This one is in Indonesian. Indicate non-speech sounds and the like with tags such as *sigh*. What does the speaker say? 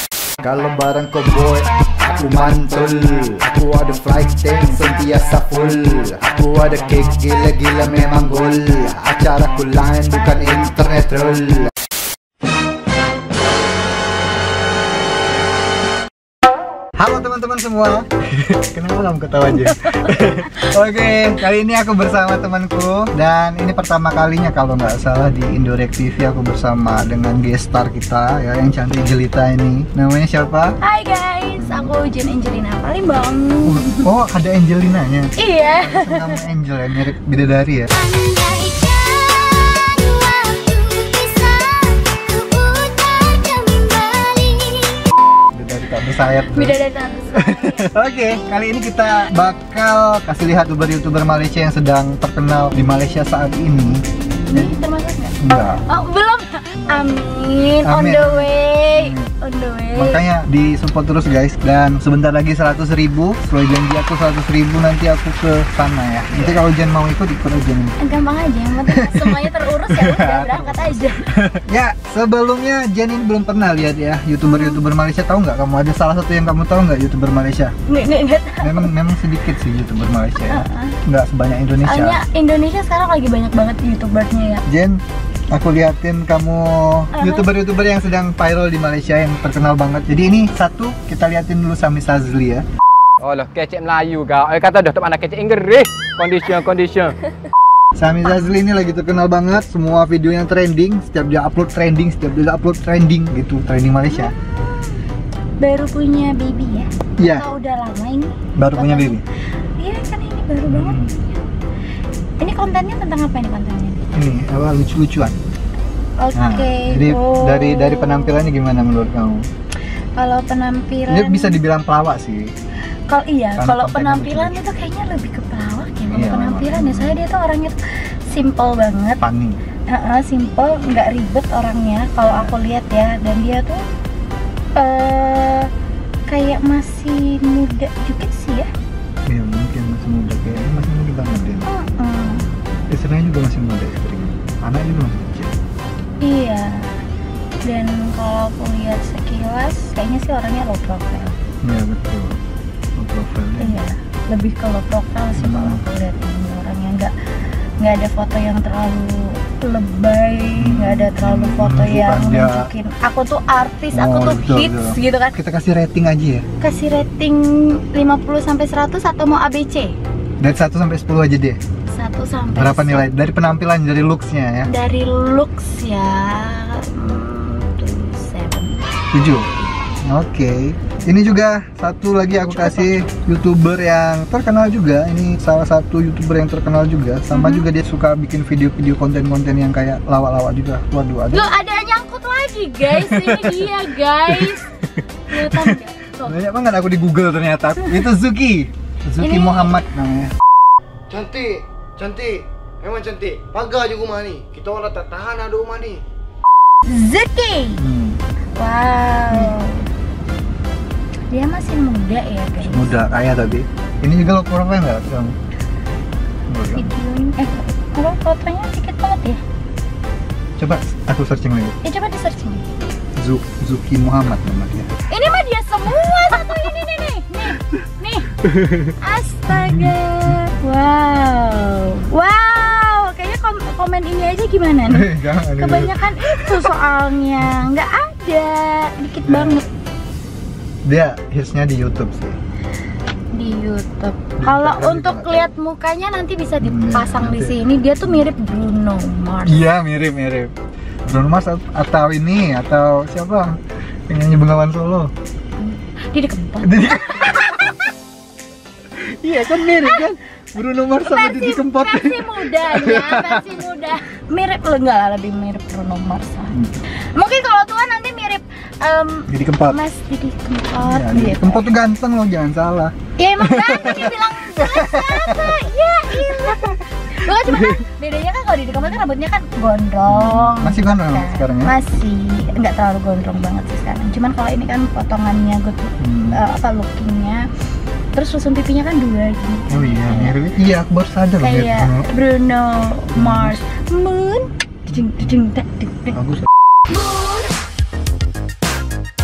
Kalau bareng boy, aku mantul Aku ada flight tank sentiasa full Aku ada cake gila-gila memang gol Acaraku lain bukan internet roll Halo teman-teman semua *laughs* Kenapa kamu ketawa aja? *laughs* Oke, kali ini aku bersama temanku Dan ini pertama kalinya kalau nggak salah di Indoreact TV Aku bersama dengan guest star kita ya Yang cantik jelita ini Namanya siapa? Hai guys, aku Jen Angelina Palembang. Oh, ada Angelinanya Iya. Kamu Angel ya, mirip bidadari ya Andaikan Bidadari tak bersayap tuh. Beda dari tante Oke, kali ini kita bakal kasih lihat youtuber-youtuber Malaysia yang sedang terkenal di Malaysia saat ini. Ini termasuk nggak? Enggak. Oh belum. Amin. On Amin. the way. On the way. Makanya disupport terus guys. Dan sebentar lagi 100 ribu. Sesuai janji aku 100 ribu nanti aku ke sana ya. Nanti kalau Jen mau ikut ikut aja nih. Gampang aja, yang penting *laughs* semuanya terurus ya udah *laughs* berangkat aja. *laughs* ya sebelumnya Jen ini belum pernah lihat ya youtuber-youtuber Malaysia. Tahu nggak kamu? Ada salah satu yang kamu tahu nggak youtuber Malaysia? Nggak nggak memang memang sedikit sih youtuber Malaysia ya. Nggak sebanyak Indonesia. Soalnya Indonesia sekarang lagi banyak banget youtubernya ya. Jen, aku liatin kamu youtuber-youtuber yang sedang viral di Malaysia yang terkenal banget. Jadi ini satu kita liatin dulu Sami Sazli ya. Oh lah, kecek Melayu kau. Eh kata dah tak mana kecek Inggeris. Condition, condition. Sami Sazli ini lagi terkenal banget. Semua video yang trending, setiap dia upload trending, setiap dia upload trending gitu, trending Malaysia. Baru punya baby ya? Iya, Atau udah lama ini? baru punya baby. Iya kan ini baru banget. Ini kontennya tentang apa ini kontennya? Ini apa lucu-lucuan. Oke. Nah, jadi oh. dari dari penampilannya gimana menurut kamu? Kalau penampilan Ini bisa dibilang pelawak sih. Kalau iya, kalau penampilan lucu-lucu. itu kayaknya lebih ke pelawak ya. Kalau Iya, penampilan ya saya dia tuh orangnya simple banget. Funny. Heeh, simple, nggak ribet orangnya. Kalau aku lihat ya, dan dia tuh eh kayak masih muda juga sih ya. Ya mungkin masih muda kayaknya masih muda banget dia. Heeh. Istrinya juga masih muda istrinya. Anaknya juga masih kecil. Iya. Dan kalau aku lihat sekilas, kayaknya sih orangnya low profile. Iya betul. Low profile ya. Iya, lebih ke low profile sih kalau Hmm. aku lihat ini orangnya nggak nggak ada foto yang terlalu lebay, nggak ada terlalu Hmm, foto yang menunjukkan dia- nunjukin aku tuh artis, aku Oh, tuh betul, hits betul. gitu kan. Kita kasih rating aja ya. Kasih rating 50 sampai 100 atau mau ABC? Dari 1 sampai 10 aja deh. 1 sampai Berapa 10. nilai? Dari penampilan, dari looks-nya ya. Dari looks ya hmm. 7. Oke. Ini juga satu lagi aku Cukup, kasih YouTuber yang terkenal juga. Ini salah satu YouTuber yang terkenal juga. Sama Mhm. juga dia suka bikin video-video konten-konten yang kayak lawak-lawak juga. Waduh, ada. Loh ada nyangkut lagi guys, ini *laughs* dia guys. Banyak banget aku di Google ternyata. Itu Zuki. Zuki Ini- Muhammad namanya. Cantik, cantik. Memang cantik. Pagar je rumah ni. Kita orang tak tahan ada rumah ni. Zuki. Hmm. Wow. Dia masih muda ya guys. Muda, kaya tapi. Ini juga lo profile nggak kamu? Videonya eh apa fotonya dikit banget ya? Coba aku searching lagi. Ya coba di searching. Zuk, Zuki Muhammad nama dia. Ini mah dia semua satu ini nih nih. Nih. Nih. *laughs* Astaga. Wow. Wow. Kayaknya kom- komen ini aja gimana nih? *laughs* Jangan. Kebanyakan itu soalnya nggak ada, dikit Ya. banget Dia hitsnya di YouTube sih. di YouTube. Kalau untuk lihat mukanya nanti bisa dipasang di sini. Dia tuh mirip Bruno Mars. Iya mirip mirip. Bruno Mars at- atau ini atau siapa? Yang nyanyi Bengawan Solo. Dia dikempot. *laughs* iya kan mirip kan? *laughs* Bruno Mars sama Didi Kempot. versi mudanya, versi muda. Mirip lo enggak lah lebih mirip Bruno Mars lah. Hmm. Mungkin kalau tua nanti mirip em, Didi Kempot. Mas Didi Kempot. Iya, Didi gitu. Kempot tuh ganteng loh, jangan salah. Ya emang ganteng dia bilang "Jelas siapa? Ya iya. Bukan cuma kan bedanya kan kalau Didi Kempot kan rambutnya kan gondrong. Masih gondrong Kan. sekarang ya? Masih nggak terlalu gondrong banget sih sekarang. Cuman kalau ini kan potongannya Hmm. eh, apa lookingnya terus rusung pipinya kan dua gini Oh iya, mirip. Iya, aku baru sadar loh. kayak mirip. Bruno Mars Moon Ding, ding, ding, ding, ding. Bagus.